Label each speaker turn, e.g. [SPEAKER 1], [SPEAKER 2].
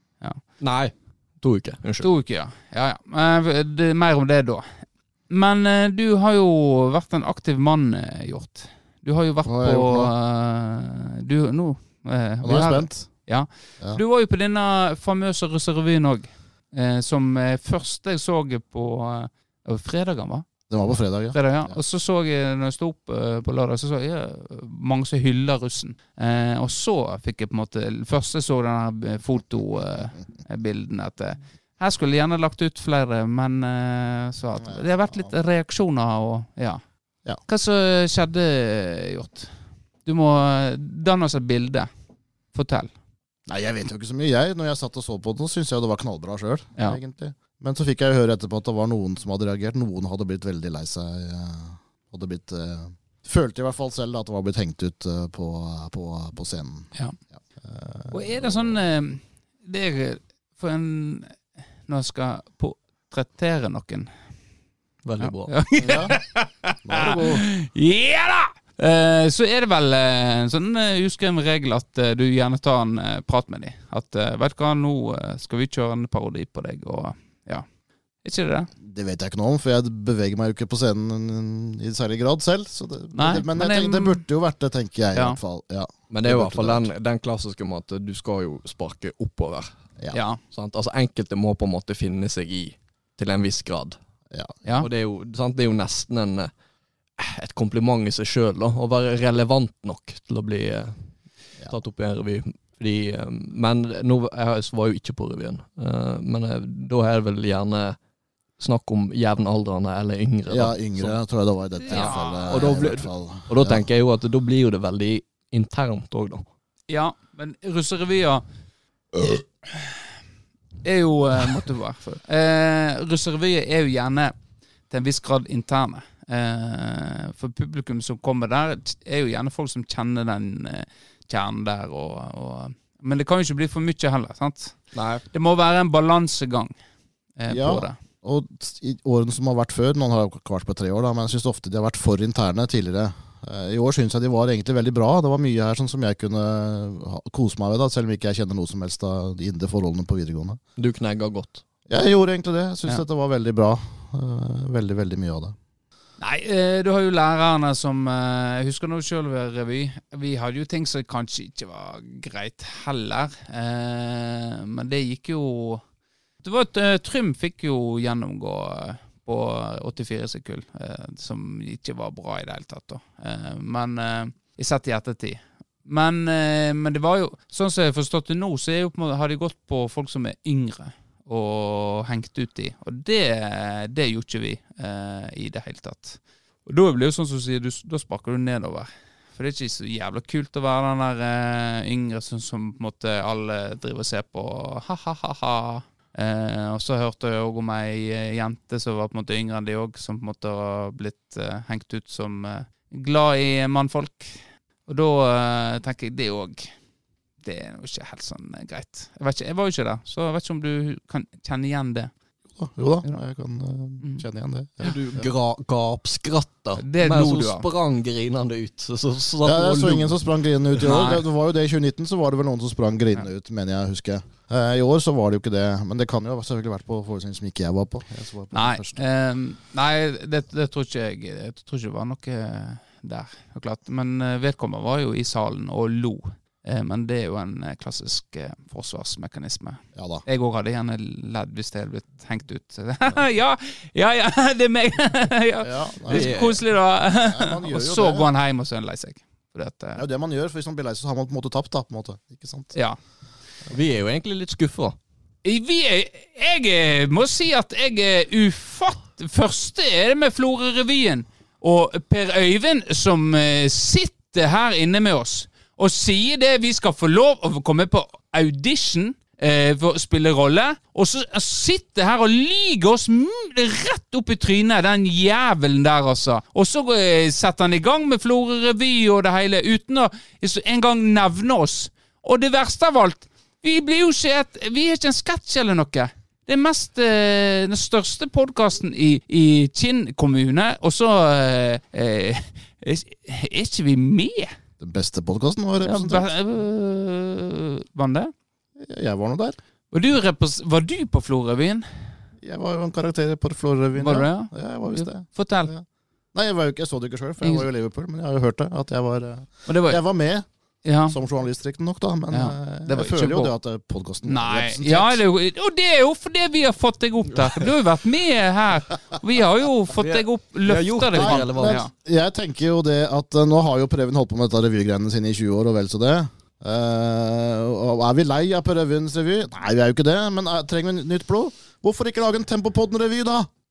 [SPEAKER 1] Nei, to uker. Unnskyld.
[SPEAKER 2] To uker, ja. ja, ja. Eh, det, mer om det da. Men eh, du har jo vært en aktiv mann, eh, Hjort. Du har jo vært
[SPEAKER 3] Hva har jeg
[SPEAKER 2] på
[SPEAKER 3] gjort
[SPEAKER 2] eh, Du, nå eh,
[SPEAKER 3] Og
[SPEAKER 2] vi
[SPEAKER 3] Nå er jeg
[SPEAKER 2] har-
[SPEAKER 3] spent. Ja.
[SPEAKER 2] Du var jo på denne famøse russerevyen òg, eh, som eh, først jeg så på eh, det var fredagen, va?
[SPEAKER 3] Den var på fredag, ja.
[SPEAKER 2] Det er det, ja. Og så så jeg, når jeg sto opp eh, på lørdag, så så jeg eh, mange som hyller russen. Eh, og så fikk jeg på en måte Først jeg så eh, denne fotobilden at eh, her skulle jeg gjerne lagt ut flere, men eh, så at det har vært litt reaksjoner og ja.
[SPEAKER 3] Ja.
[SPEAKER 2] Hva som skjedde, Hjort? Du må danne oss et bilde. Fortell.
[SPEAKER 3] Nei, jeg vet jo ikke så mye, jeg. Når jeg satt og så på den, syntes jeg det var knallbra sjøl,
[SPEAKER 2] Ja.
[SPEAKER 3] egentlig. Men så fikk jeg jo høre etterpå at det var noen som hadde reagert. Noen hadde blitt veldig lei seg. eh, Hadde blitt eh, Følte i hvert fall selv da, at det var blitt hengt ut eh, på, på, på scenen.
[SPEAKER 2] Ja.
[SPEAKER 3] Eh,
[SPEAKER 2] Og er det sånn eh, Det er for en Når jeg skal portrettere noen
[SPEAKER 1] Veldig bra.
[SPEAKER 2] Ja.
[SPEAKER 3] ja. Da er det god.
[SPEAKER 2] Ja da! Eh, så er det vel eh, en sånn eh, uskreven regel at eh, du gjerne tar en eh, prat med dem. At eh, 'vet du hva, nå eh, skal vi kjøre en parodi på deg', og ja. Er ikke det det?
[SPEAKER 3] Det vet jeg ikke noe om, for jeg beveger meg jo ikke på scenen i særlig grad selv. Så det,
[SPEAKER 2] Nei,
[SPEAKER 3] det, men
[SPEAKER 2] men
[SPEAKER 3] jeg
[SPEAKER 2] det-
[SPEAKER 3] tenker, det burde jo vært det, tenker jeg.
[SPEAKER 2] Ja.
[SPEAKER 3] i hvert fall. Ja.
[SPEAKER 1] Men det er jo i hvert fall den, den klassiske med at du skal jo sparke oppover.
[SPEAKER 3] Ja.
[SPEAKER 2] Ja.
[SPEAKER 1] Sant? Altså Enkelte må på en måte finne seg i til en viss grad.
[SPEAKER 3] Ja.
[SPEAKER 2] Ja.
[SPEAKER 1] Og det er jo, sant? Det er jo nesten en, eh, et kompliment i seg sjøl å være relevant nok til å bli eh,
[SPEAKER 3] Ja.
[SPEAKER 1] tatt opp i en revy. Fordi, eh, men nå jeg var jo ikke på revyen, eh, men eh, da er det vel gjerne snakk om jevnaldrende eller yngre. da.
[SPEAKER 3] ja, yngre tror jeg det var i dette
[SPEAKER 2] Ja.
[SPEAKER 3] tilfellet.
[SPEAKER 1] Og da
[SPEAKER 3] i
[SPEAKER 1] ble-
[SPEAKER 3] hvert fall.
[SPEAKER 1] Så, og da
[SPEAKER 3] Ja.
[SPEAKER 1] tenker jeg jo at da blir jo det veldig internt òg, da.
[SPEAKER 2] ja. Men russerevyer eh, er jo eh, Måtte være for eh, Russerevyer er jo gjerne til en viss grad interne. Eh, for publikum som kommer der, t- er jo gjerne folk som kjenner den eh, kjernen der. Og, og, men det kan jo ikke bli for mye heller. sant?
[SPEAKER 1] Nei.
[SPEAKER 2] Det må være en balansegang eh,
[SPEAKER 3] Ja.
[SPEAKER 2] på det.
[SPEAKER 3] Og t- i årene som har vært før, noen har jo ikke vært på tre år, da, men jeg syns ofte de har vært for interne tidligere. Eh, I år syns jeg de var egentlig veldig bra. Det var mye her sånn som jeg kunne ha- kose meg ved, da, selv om ikke jeg kjenner noe som helst av de indre forholdene på videregående.
[SPEAKER 1] Du knegger godt.
[SPEAKER 3] Jeg gjorde egentlig det. Jeg syns
[SPEAKER 2] Ja.
[SPEAKER 3] dette var veldig bra. Eh, Veldig, veldig mye av det.
[SPEAKER 2] Nei, eh, du har jo lærerne som eh, Jeg husker nå sjøl ved revy. Vi hadde jo ting som kanskje ikke var greit heller. Eh, men det gikk jo Det var et eh, Trym fikk jo gjennomgå eh, på 84 sekull, eh, som ikke var bra i det hele tatt. Da. Eh, men eh, jeg sett i ettertid. Men, eh, men det var jo Sånn som jeg har forstått det nå, så er jo på en måte, har de gått på folk som er yngre. og hengt ut i. Og det, det gjorde ikke vi eh, i det hele tatt. Og da blir det jo sånn som du sier, du, da sparker du nedover. For det er ikke så jævla kult å være den der eh, yngre som, som på en måte alle driver og ser på. Ha-ha-ha-ha. Eh, og så hørte jeg òg om ei eh, jente som var på en måte yngre enn de òg, som på en måte har blitt eh, hengt ut som eh, glad i mannfolk. Og da eh, tenker jeg det òg det er jo ikke helt sånn eh, greit. Jeg, vet ikke, jeg var jo ikke der, så jeg vet ikke om du kan kjenne igjen det.
[SPEAKER 3] Jo da, Jo da,
[SPEAKER 2] Ja. Mm.
[SPEAKER 3] jeg kan eh, kjenne igjen det. Ja.
[SPEAKER 1] Du gra gapskratter
[SPEAKER 2] Det
[SPEAKER 1] mens
[SPEAKER 2] lo
[SPEAKER 1] hun
[SPEAKER 2] du av.
[SPEAKER 1] sprang grinende ut. Så, så, så,
[SPEAKER 3] Ja,
[SPEAKER 1] satt hun og
[SPEAKER 3] jeg så
[SPEAKER 1] lo.
[SPEAKER 3] ingen som sprang grinende ut i år.
[SPEAKER 2] Nei.
[SPEAKER 3] Det- Det var jo det i 2019, så var det vel noen som sprang grinende ut, mener jeg å huske. Eh, I år så var det jo ikke det, men det kan jo ha selvfølgelig vært på forestilling som ikke jeg var på. Jeg så var på den
[SPEAKER 2] Nei,
[SPEAKER 3] første.
[SPEAKER 2] ehm, nei det, det tror ikke jeg Jeg tror ikke det var noe eh, der. det er Klart. Men eh, vedkommende var jo i salen og lo. Eh, Men det er jo en eh, klassisk eh, forsvarsmekanisme.
[SPEAKER 3] Ja da.
[SPEAKER 2] Jeg òg hadde gjerne ledd hvis det hadde blitt hengt ut. Så det- ja, ja, ja, det er meg! ja.
[SPEAKER 3] Ja,
[SPEAKER 2] Det
[SPEAKER 3] nei,
[SPEAKER 2] er så
[SPEAKER 3] det
[SPEAKER 2] koselig, da.
[SPEAKER 3] man gjør
[SPEAKER 2] Og
[SPEAKER 3] jo
[SPEAKER 2] så
[SPEAKER 3] det.
[SPEAKER 2] går han hjem og så er han lei seg. Fordi at, eh,
[SPEAKER 3] er jo det man gjør, for hvis man blir lei seg, så har man på en måte tapt, da. på en måte. Ikke sant?
[SPEAKER 2] ja.
[SPEAKER 1] Vi er jo egentlig litt skuffa.
[SPEAKER 2] I- Vi er, jeg eh, må si at jeg er ufatt... Første er det med Florø-revyen. Og Per Øyvind som eh, sitter her inne med oss og sier det vi skal få lov å få komme på audition eh, for å spille rolle. Og så eh, sitter her og lyger oss mm, rett opp i trynet, den jævelen der, altså. Og så eh, setter han i gang med Florø-revy og det hele uten å engang nevne oss. Og det verste av alt vi blir jo ikke et, Vi er ikke en sketsj eller noe. Det er mest, eh, den største podkasten i, i Kinn kommune, og så eh, eh, er er ikke vi med?
[SPEAKER 3] Den beste podkasten var
[SPEAKER 2] Ja,
[SPEAKER 3] representert.
[SPEAKER 2] be- eh, Var det?
[SPEAKER 3] Jeg var nå der.
[SPEAKER 2] Var du, repres- var du på Florøvyen?
[SPEAKER 3] Jeg var jo en karakter på Florø-revyen.
[SPEAKER 2] Var du
[SPEAKER 3] ja.
[SPEAKER 2] det?
[SPEAKER 3] Ja, jeg var visst det.
[SPEAKER 2] Fortell.
[SPEAKER 3] Ja. Nei, jeg, var jo ikke, jeg så det ikke sjøl, for jeg var jo i Liverpool, men jeg har jo hørt det. At jeg var eh,
[SPEAKER 2] Og det var,
[SPEAKER 3] Jeg var med
[SPEAKER 2] Ja.
[SPEAKER 3] Som journalist, riktignok, da. Men
[SPEAKER 2] Ja.
[SPEAKER 3] eh,
[SPEAKER 1] Det var
[SPEAKER 3] jeg føler
[SPEAKER 1] ikke
[SPEAKER 3] jo
[SPEAKER 1] bra.
[SPEAKER 3] det at podkasten
[SPEAKER 2] Nei. Ja, det er jo, og det er jo fordi vi har fått deg opp der. Du har jo vært med her. Vi har jo fått
[SPEAKER 1] Vi-
[SPEAKER 2] deg opp,
[SPEAKER 1] vi har gjort
[SPEAKER 2] løfta deg
[SPEAKER 1] det
[SPEAKER 2] fram.
[SPEAKER 1] relevant.
[SPEAKER 2] Ja.
[SPEAKER 3] Jeg tenker jo det at eh, nå har jo Previn holdt på med dette revygreiene sine i 20 år, og vel så det. Eh, og er vi lei av Prevyens revy? Nei, vi er jo ikke det, men eh, trenger vi nytt blod? Hvorfor ikke lage en Tempopodden-revy, da?